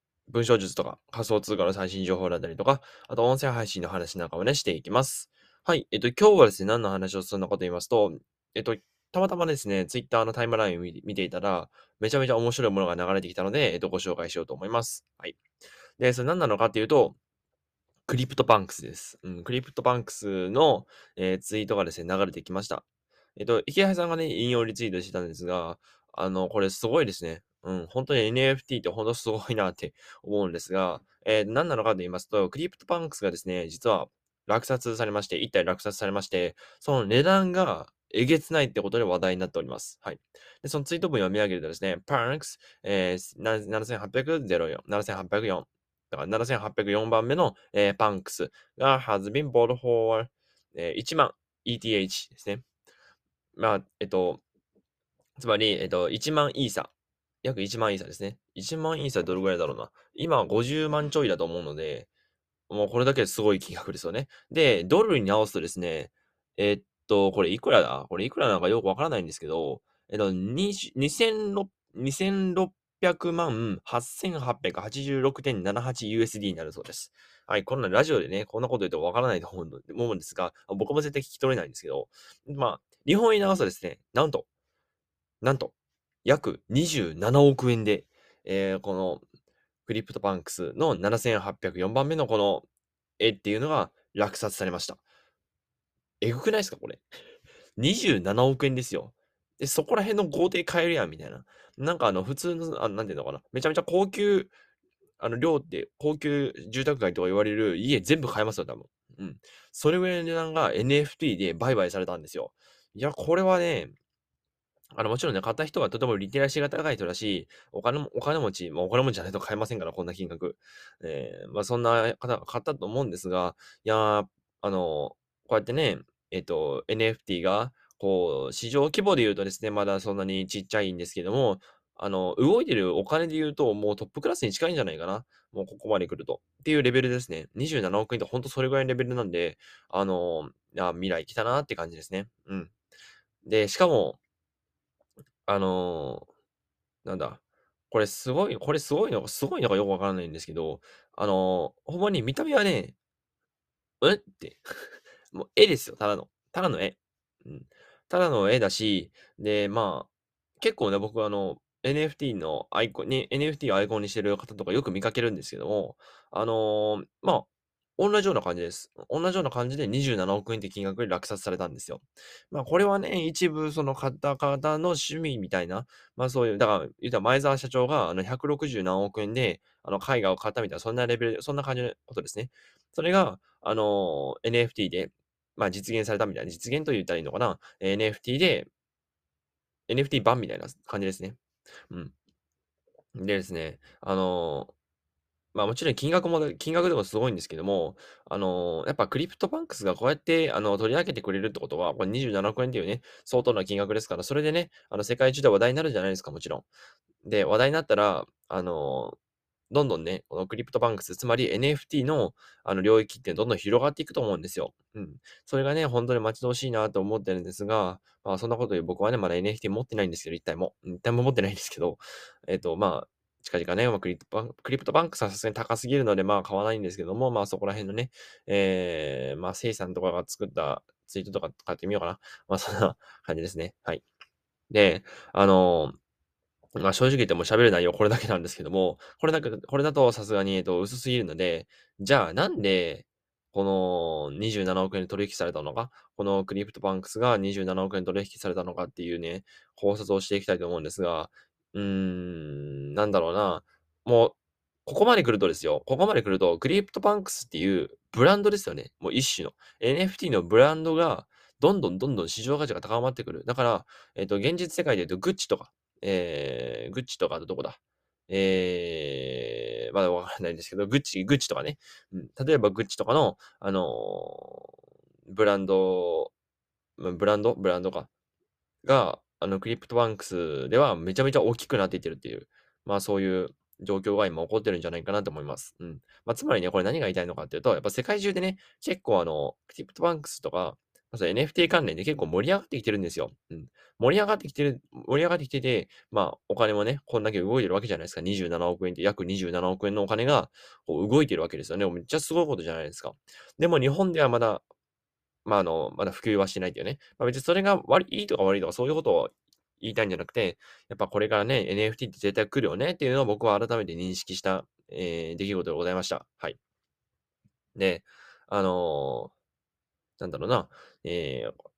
文章術とか仮想通貨の最新情報だったりとか、あと音声配信の話なんかをね、していきます。はい。えっと、今日はですね、何の話をするのかと言いますと、えっと、たまたまですね、ツイッターのタイムラインを見ていたら、めちゃめちゃ面白いものが流れてきたので、えっと、ご紹介しようと思います。はい。で、それ何なのかっていうと、クリプトパンクスです。うん、クリプトパンクスの、えー、ツイートがですね、流れてきました。えっと、池谷さんがね、引用リツイートしてたんですが、あの、これすごいですね。うん、本当に NFT って本当すごいなって思うんですが、えー、何なのかと言いますと、クリプトパンクスがですね、実は落札されまして、1体落札されまして、その値段がえげつないってことで話題になっております。はい。で、そのツイート文を見上げるとですね、パンクス、えー、7804、7804、だから7804番目の、えー、パンクスが has been bought for、えー、1万 ETH ですね。まあ、えっと、つまり、えっと、1万イーサ。約1万イーサですね。1万イーサどれぐらいだろうな。今50万ちょいだと思うので、もうこれだけすごい金額ですよね。で、ドルに直すとですね、えっと、これいくらだ？これいくらなのかよくわからないんですけど、えっと、2600 600万 8886.78USD になるそうです。はい、こんなラジオでね、こんなこと言うとわからないと思うんですが、僕も絶対聞き取れないんですけど、まあ、日本円に直すとですね、なんと、なんと、約27億円で、えー、このクリプトパンクスの7804番目のこの絵っていうのが落札されました。えぐくないですかこれ？27億円ですよ。で、そこら辺の豪邸買えるやん、みたいな。なんかあの、普通の、あなんていうのかな。めちゃめちゃ高級、あの、量って高級住宅街とか言われる家全部買えますよ、多分。うん。それぐらいの値段が NFT で売買されたんですよ。いや、これはね、あの、もちろんね、買った人はとてもリテラシーが高い人だし、お金も、お金持ち、まあ、お金持ちじゃないと買えませんから、こんな金額。えー、まあ、そんな方が買ったと思うんですが、いやあの、こうやってね、えっと、NFT が、こう、市場規模で言うとですね、まだそんなにちっちゃいんですけども、あの、動いてるお金で言うと、もうトップクラスに近いんじゃないかな。もうここまで来ると。っていうレベルですね。27億円ってほんとそれぐらいのレベルなんで、あの、あ未来来たなって感じですね。うん。で、しかも、あの、なんだ、これすごい、これすごいのか、すごいのかよくわからないんですけど、あの、ほんまに見た目はね、え？って もう絵ですよ、ただの。ただの絵。うん。ただの絵だし、で、まあ、結構ね、僕はあの、NFT のアイコンに、NFT をアイコンにしてる方とかよく見かけるんですけども、あのー、まあ、同じような感じです。同じような感じで27億円って金額で落札されたんですよ。まあこれはね、一部その方々の趣味みたいな、まあそういう、だから言ったら前澤社長があの160何億円であの絵画を買ったみたいな、そんなレベル、そんな感じのことですね。それが、あの NFT で、まあ実現されたみたいな、実現と言ったらいいのかな。NFT で、NFT 版みたいな感じですね。うん。でですね、あのまあもちろん金額も、金額でもすごいんですけども、あの、やっぱクリプトパンクスがこうやって、あの、取り上げてくれるってことは、これ27億円っていうね、相当な金額ですから、それでね、あの、世界中で話題になるじゃないですか、もちろん。で、話題になったら、あの、どんどんね、このクリプトパンクス、つまり NFT のあの領域ってどんどん広がっていくと思うんですよ。うん。それがね、本当に待ち遠しいなと思ってるんですが、まあそんなことで僕はね、まだ NFT 持ってないんですけど、一体も。一体も持ってないんですけど、えっと、まあ、近々ね、まあ、クリプトバンクリプトバンクさすがに高すぎるので、まあ買わないんですけども、まあそこら辺のね、えー、まあ、生産とかが作ったツイートとか買ってみようかな。まあそんな感じですね。はい。で、あのー、まあ正直言ってもう喋る内容これだけなんですけども、これだけ、これだとさすがに、えっと、薄すぎるので、じゃあなんで、この27億円で取引されたのか、このクリプトバンクスが27億円取引されたのかっていうね、考察をしていきたいと思うんですが、うーん、なんだろうな。もう、ここまで来るとですよ。ここまで来ると、クリプトパンクスっていうブランドですよね。もう一種の。NFT のブランドが、どんどんどんどん市場価値が高まってくる。だから、えっ、と、現実世界で言うと、グッチとか、えー、グッチとかどこだ？えー、まだわからないんですけど、グッチ、グッチとかね。うん、例えば、グッチとかの、あのー、ブランド、ブランド？ブランドか。が、あの、クリプトバンクスではめちゃめちゃ大きくなっていってるっていう、まあそういう状況が今起こってるんじゃないかなと思います。うん。まあつまりね、これ何が言いたいのかっていうと、やっぱ世界中でね、結構あの、クリプトバンクスとか、まず NFT 関連で結構盛り上がってきてるんですよ。うん。盛り上がってきてる、盛り上がってきてて、まあ、お金もね、こんだけ動いてるわけじゃないですか。27億円って、約27億円のお金がこう動いてるわけですよね。めっちゃすごいことじゃないですか。でも日本ではまだ、まあ、あの、まだ普及はしてないっていうね。まあ、別にそれが悪いいとか悪いとかそういうことを言いたいんじゃなくて、やっぱこれからね、NFT って絶対来るよねっていうのを僕は改めて認識した、えー、出来事でございました。はい。で、あのー、なんだろうな、えー、